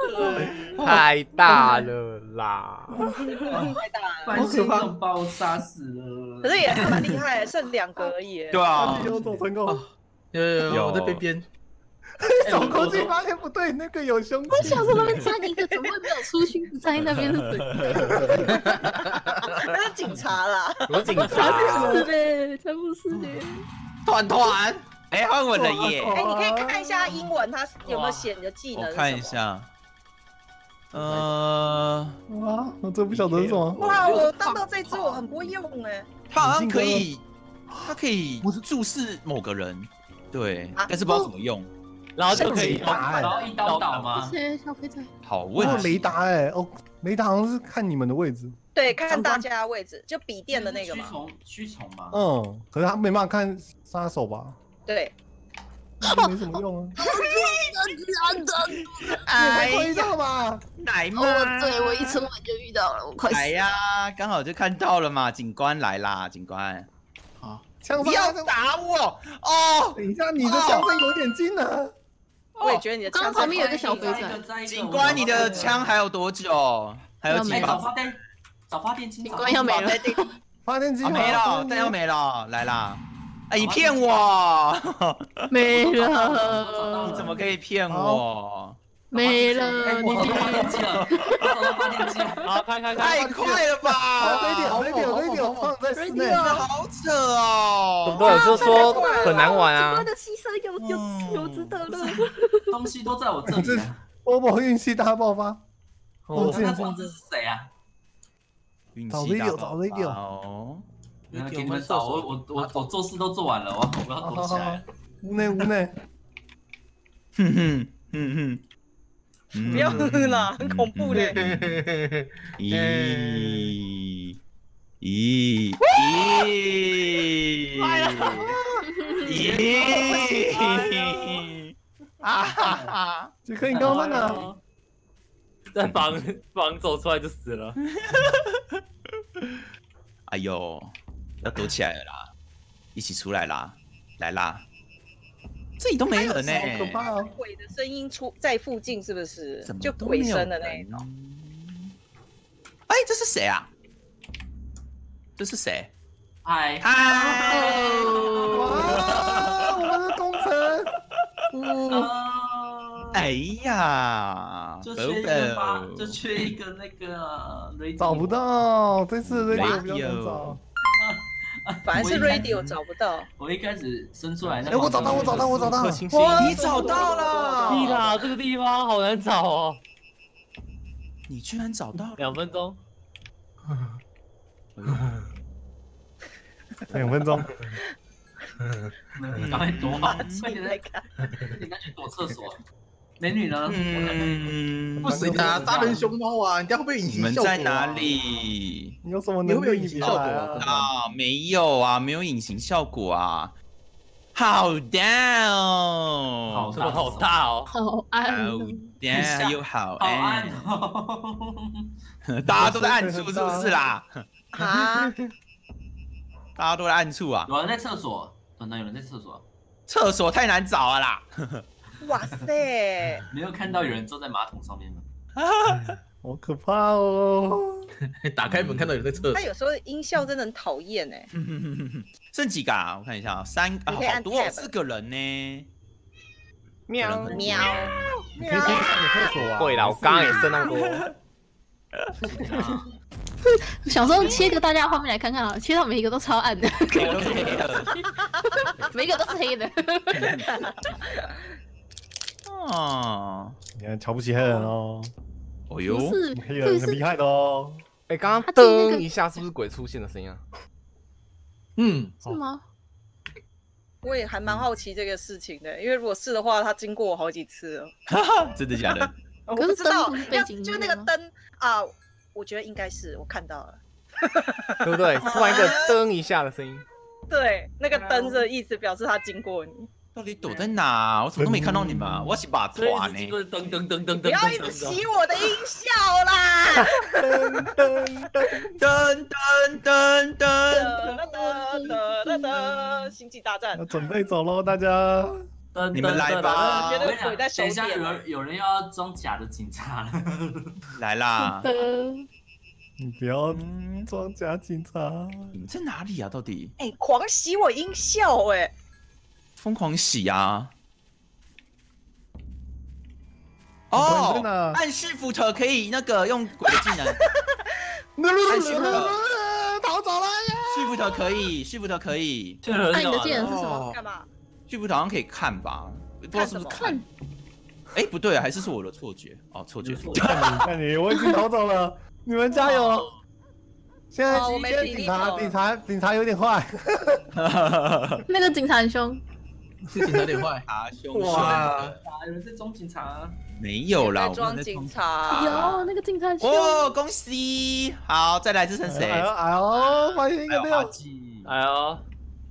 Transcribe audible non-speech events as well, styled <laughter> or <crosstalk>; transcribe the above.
太大了啦！太大了。关心这种把我杀死了。可是也蛮厉害，剩两个而已。<laughs> 对啊他，有走成功，有有有，有我在边边。<laughs> 走过去发现不对，那个有凶器。我想说那边站一个，怎么会没有出去站在那边？<laughs> 那是警察啦。我警才察不是嘞，才不是嘞！团团，哎，换我了耶！哎，你可以看一下英文，它有没有写你的技能？我看一。下，呃，哇，我真不晓得是什么。哇，我当到这只我很不会用哎。他好像可以，他可以注视某个人，对，啊但是不知道怎么用。然后就可以雷达哎然后一刀倒吗？谢谢小肥仔。好我有问题，雷达哎，哦，雷达好像是看你们的位置。对，看大家的位置，就笔电的那个嘛。驱虫驱虫嘛。嗯，可是他没办法看杀手吧？对，没什么用啊。<laughs> 哎你会遇，到吗？来嘛！哦，对我一出门就遇到了，我快。来呀，刚好就看到了嘛，警官来啦，警官，枪不要，打我哦！等一下，你的枪声有点近啊。我也觉得你的枪旁边有一个小肥再一仔个，再一个警官，你的枪还有多久？还有几把？发电，找发电机。警官要没了。发电机啊，没了，弹药没了，来啦！哎，你骗我！<laughs> 没了你，怎么可以骗我？没了？哎，我找到发电机了，我找到发电机了。好，开开开太！快了吧！好，这一点，好一点，好一点，放在室内。好扯哦！对，就说很难玩啊警官。的牺牲有有有值得了。东西都在我这里啊。波波运气大爆发。我我之前看这是谁啊？运找气大 radio，爆发哦！然后给你们找，我我我我做事都做完了，我我要躲起来了。<laughs> 屋内屋内，哼哼哼哼，不要啦，很恐怖的。咦咦咦！咦！啊哈哈！杰克，你刚刚在哪？<laughs> 在房房走出来就死了。<laughs> 哎呦，要躲起来了啦！一起出来啦！来啦！这里都没人呢、好可怕哦！鬼的声音出在附近，是不是怎？么就鬼声的那一种。哎，这是谁啊？这是谁？嗨，嗨！哇，我们的工程，啊哎呀，就缺一个就缺一个那个 radio 找不到，这次那个比较难 Radio 找。<laughs> 反而是 radio 找不到。我一开始生出来那哎，我找到，我找到，我找到颗！星星，你找到了？屁啦，这个地方好难找哦。你居然找到了？两分钟，<laughs> 两分钟，<laughs> 赶快躲吧！快快点来，看，快点赶紧躲厕所。美女呢？嗯不行啊，杀人熊猫啊，你这样会不会有隐你形效果啊。们在哪？里？你有什么你会不会有隐形效果啊？啊？啊，没有啊，没有隐形效果啊。好大哦，好这个好大哦。好暗好哦，大又好好暗暗，哦！大家都在暗处是不是啦？啊，大家都在暗处啊，有人在厕所，等等，有人在厕所，厕所太难找了啦。哇塞！<laughs> 没有看到有人坐在马桶上面吗？<laughs> 好可怕哦！<laughs> 打开门看到有人在厕所他，有时候音效真的很讨厌哎。剩几个啊？我看一下啊，三啊，好多哦，四个人呢。喵。喵，你可以先上个厕所啊。会啦，我刚刚也是那么多。想说切个大家的画面来看看啊，切到每一个都超暗的，每个都是黑的。每一个都是黑的。哦，你看瞧不起黑人哦，哦呦，是，黑人很厉害的哦。哎，刚刚噔一下，是不是鬼出现的声音啊？嗯，是吗？我也还蛮好奇这个事情的，因为如果是的话，他经过我好几次了。真的假的？<laughs> 我不知道要景就那音乐吗个灯啊，我觉得应该是我看到了。<laughs> 对不对？突然一个 <laughs> 噔一下的声音，对，那个灯的意思表示他经过你。到底躲在哪？我怎么都没看到你们啊，我是把团呢。噔噔噔噔噔不要一直洗我的音效啦！噔噔噔噔，哒哒哒哒哒，星际大战要。准备走喽，大家。噔，你们来吧我跟你讲，鬼在手等一下有。人有人要装假的警察了。来啦！的，你不要嗯，装假警察。你们在哪里啊？到底哎，狂洗我音效哎！疯狂洗啊！哦？按 Shift 可以那个用鬼的技能 <laughs> 逃走了呀！，Shift 可以，Shift 可以按你的技能是什么？哦干嘛？，Shift 好像可以看吧？不知道是不是看看？哎，不对啊，还是是我的错觉哦，错觉。看你，<laughs> 看你，我已经逃走了，你们加油！现在哦我没现在警察，警察，警察有点坏。<laughs> 那个警察很凶，这警察有点坏。<laughs> 啊，凶凶哇啊，有人在装警察。没有啦，在我装警们在装察。有那个警察。哦，恭喜！好，再来这剩谁？哎呦哎呦，发现一还有哈个六，基，哎呦，